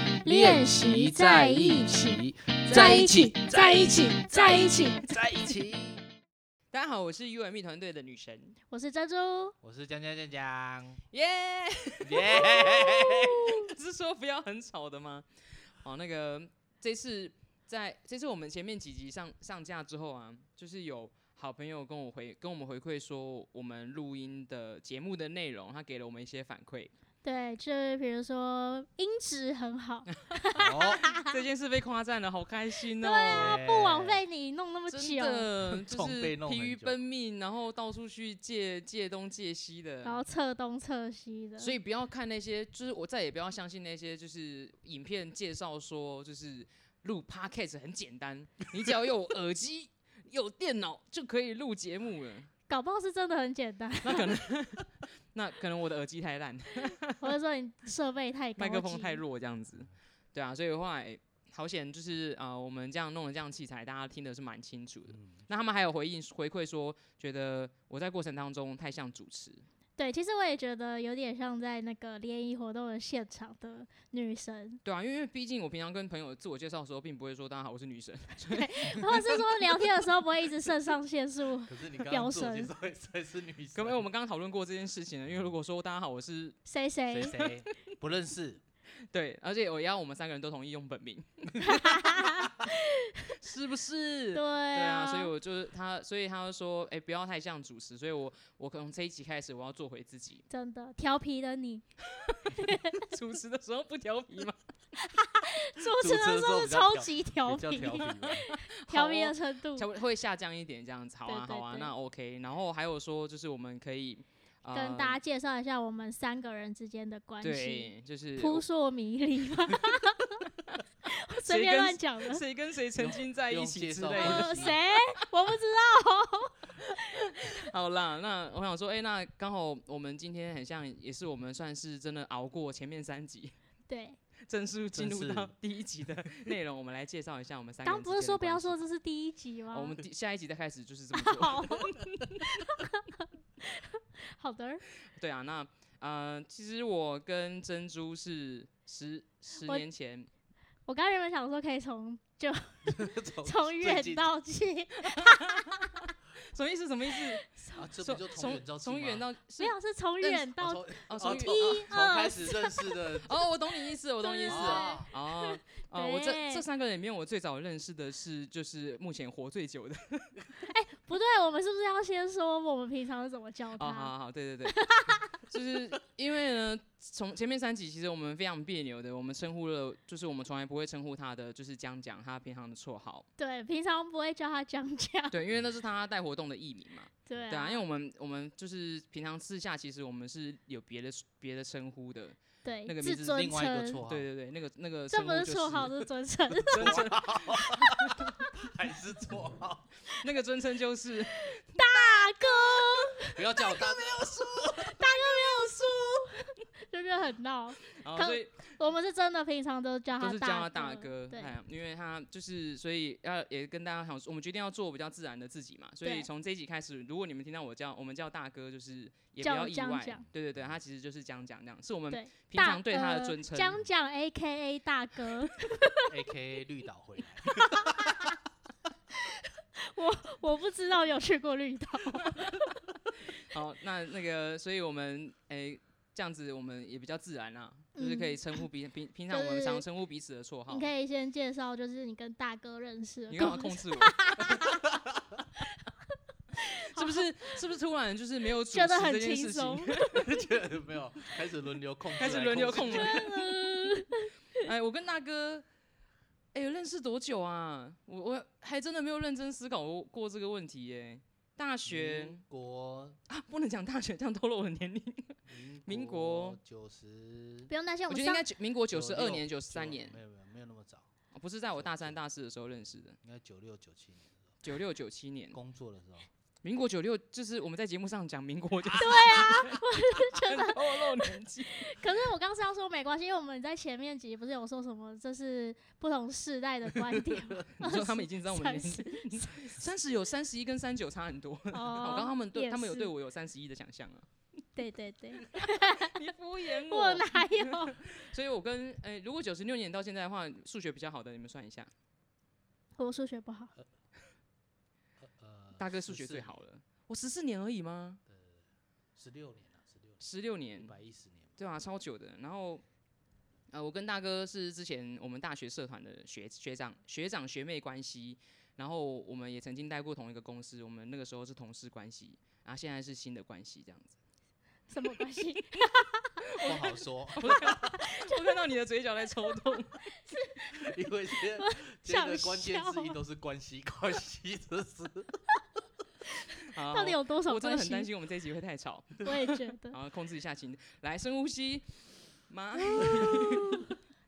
练习在一起，在一起，在一起，在一起，在一起。大家好，我是 You and me 团队的女神，我是珍珠，我是江江江 江，耶、 耶、是说不要很吵的吗？好，那个这次在这次我们前面几集上上架之后啊，就是有好朋友跟我回跟我们回馈说，我们录音的节目的内容，他给了我们一些反馈。对，就是比如说音质很好，哦，这件事被夸赞了，好开心哦！啊不枉费你弄那么真久， 的就痛是被弄疲很于久奔命，然后到处去借借东借西的，然后测东测西的，所以不要看那些，就是我再也不要相信那些，就是影片介绍说，就是录 podcast 很简单，你只要有耳机、有电脑就可以录节目 了。搞不好是真的很简单，那可能， 那可能我的耳机太烂，或者说你设备太高麦级，克风太弱，这样子。对啊，所以后来好险，就是呃，我们这样弄了这样器材，大家听的是蛮清楚的。那他们还有回应回馈说，觉得我在过程当中太像主持，对，其实我也觉得有点像在那个联谊活动的现场的女神，对啊，因为毕竟我平常跟朋友自我介绍的时候，并不会说大家好，我是女神。 或者是说聊天的时候不会一直肾上腺素可是你刚飙刚自我介升绍也算是女可生，能我们刚刚讨论过这件事情了，因为如果说大家好，我是谁谁谁谁不认识，对，而且我要我们三个人都同意用本名， 是不是？对啊，啊，所以我就是他，所以他就说，哎、不要太像主持，所以我我可能这一集开始我要做回自己真的调皮的你， 主持的时候不调皮嘛，主持的时候是超级调比较皮，调皮吧， 调皮的程度，才 会会下降一点这样子，好啊对对好啊，对那 OK。然后还有说，就是我们可以、呃、跟大家介绍一下我们三个人之间的关系，对，就是扑我朔迷离吗？ 我随谁便跟乱讲的。 谁跟谁曾经在一用起介之绍类吗的。呃，谁？我不知 道。好啦，那我想说，哎、那刚好我们今天很像，也是我们算是真的熬过前面三集，对，正式进真入是到第一集的内容。我们来介绍一下我们三个人刚之不间的关系。是说不要说这啊是第一集吗？哦我们第下一集再开始就是这么做。好，好的。 对啊，那呃，其实我跟珍珠是十十我年前，我刚原本想说可以从从从最远近到近，什么意思？什么意思？啊，这说不就从从远从远到到到没是有是从认识远到从哦，从从远一从开二始认识的哦，我懂你意思，我懂你意思。对哦，哦，我这对这三个人里面，我最早认识的是就是目前活最久的。哦不对，我们是不是要先说我们平常是怎么叫哦，好他？好好，对对 对，就是因为呢，从前面三集其实我们非常别扭的，我们称呼了，就是我们从来不会称呼他的，就是江江，他平常的绰 号，对，平常不会叫他江江。对，因为那是他带活动的艺名嘛，对对啊，因为我们我们就是平常私下其实我们是有别的别的称呼的，对那个名字自是尊另外一个称，绰号，对对对，那个那个这称呼不是就绰号，这是尊称。 尊称，还是绰号，那个尊称 就是大哥，不要叫我大哥，就觉得很闹。啊，刚所以我们是真的平常都叫都他是叫他大哥哥，，对，哎呀，因为他就是，所以要也跟大家想说，我们决定要做比较自然的自己嘛，所以对从这一集开始，如果你们听到我叫我们叫大哥，就是也不叫要意江外江，对对对，他其实就是江江这样，是我们对平常对他大的呃尊称。江江 A K A 大哥， A K 绿岛回来， 我不知道有去过 绿岛，好，那那个，所以我们哎。这样子我们也比较自然啦、啊就是可以称嗯呼彼 平平常我们就是常称呼彼此的绰号你。可以先介绍，就是你跟大哥认识你的干嘛故控事，制我？ 是不是是不是突然就是没有主持觉得这很件轻事松情？。 觉得有没有开始轮流控制来开制去，始轮流控了。 哎，我跟大哥，哎、认识多久啊？我我还真的没有认真思考过这个问题耶、大学、民国，啊， 不能讲大学，这样透露我的年龄。民国九十不用担心，我我觉们得应上该九民国九十96二年、九十三年，没有没有没有那么早，哦不是在我大三、大四的时候认识的，应该九六九七年九六、九七 年。工作的时候，民国九六就是我们在节目上讲民国，就是啊 觉得，透露年纪。可是我刚是要说没关系，因为我们在前面集不是有说什么，这是不同世代的观点 吗，你说他们已经知道我们的三年十纪， 三十有三十一跟三九差很多。我刚哦，他们对也他们有是对我有三十一的想象啊。对对对， 你敷衍我我。哪有？ 所以，我跟呃，如果九十六年到现在的话，数学比较好的，你们算一下，我数学不好，呃，大哥数学最好了。我十四年而已吗？十六年啊了，十六十六年，年一，百一十年嘛，对啊，超久的。然后，呃，我跟大哥是之前我们大学社团的学学长、学长学妹关系，然后我们也曾经待过同一个公司，我们那个时候是同事关系，然后现在是新的关系这样子。 什么关系？不好说，我看到你的嘴角在抽 动，因为现在现想在的关键笑字啊音都是关系，关系这是好到底有多少哦我真的关很系？担心我们这一集会太吵，我也觉得。好，控制一下情，来深呼吸，妈，